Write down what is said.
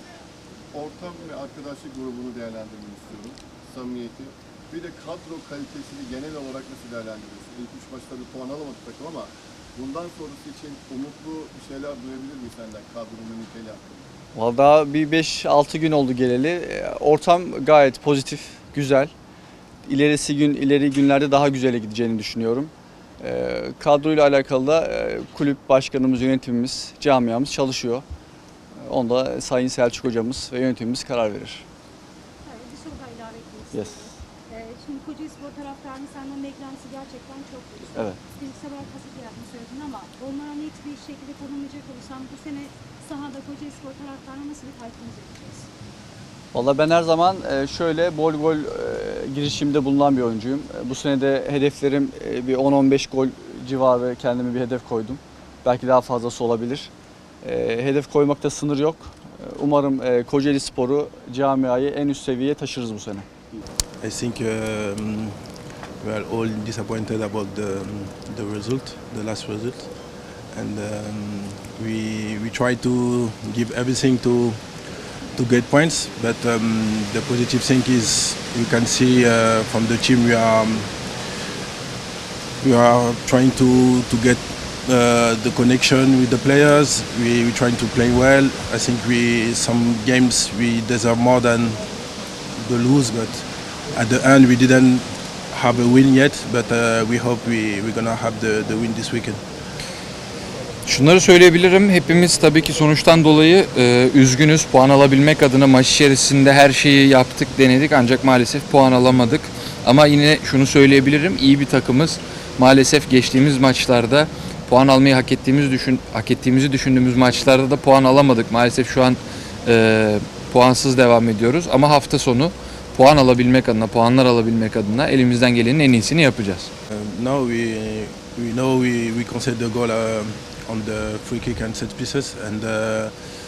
Ortam ve arkadaşlık grubunu değerlendirmek istiyorum. Samimiyeti. Bir de kadro kalitesini genel olarak nasıl değerlendiriyorsun? İlk üç maçta bir puan alamadı takım ama bundan sonrası için umutlu bir şeyler duyabilir miyiz senden kadronun niteliği hakkında? Valla daha bir 5-6 gün oldu geleli. E, Ortam gayet pozitif, güzel. İlerisi gün, ileri günlerde daha güzele gideceğini düşünüyorum. E, Kadroyla alakalı da e, kulüp başkanımız, yönetimimiz, camiamız çalışıyor. Onda Sayın Selçuk hocamız ve yönetimimiz karar verir. Evet, bir soru daha ilave etmek Yes. Ee, şimdi Kocaeli Spor taraftarının senden beklentisi gerçekten çok büyük. Evet. Fiziksel olarak hazır yaptığını söyledin ama onlara net bir şekilde tanımlayacak olursam bu sene sahada Kocaeli Spor taraftarına nasıl bir katkınız yapacağız? Valla ben her zaman e, şöyle bol gol e, girişimde bulunan bir oyuncuyum. E, Bu sene de hedeflerim bir 10-15 gol civarı kendime bir hedef koydum. Belki daha fazlası olabilir. Hedef koymakta sınır yok. Umarım Kocaeli Spor'u, camiayı en üst seviyeye taşırız bu sene. I think um, we are all disappointed about the, the result, the last result, and um, we we try to give everything to to get points. But um, the positive thing is you can see uh, from the team we are um, we are trying to to get uh, the connection with the players. We we trying to play well. I think we some games we deserve more than the lose, but at the end we didn't have a win yet. But uh, we hope we we're gonna have the, the win this weekend. Şunları söyleyebilirim. Hepimiz tabii ki sonuçtan dolayı e, üzgünüz. Puan alabilmek adına maç içerisinde her şeyi yaptık, denedik ancak maalesef puan alamadık. Ama yine şunu söyleyebilirim. iyi bir takımız. Maalesef geçtiğimiz maçlarda puan almayı hak ettiğimiz düşün hak ettiğimizi düşündüğümüz maçlarda da puan alamadık. Maalesef şu an e, puansız devam ediyoruz. Ama hafta sonu puan alabilmek adına, puanlar alabilmek adına elimizden gelenin en iyisini yapacağız. Um, now we we know we we conceded the goal um, on the free kick and set pieces, and uh,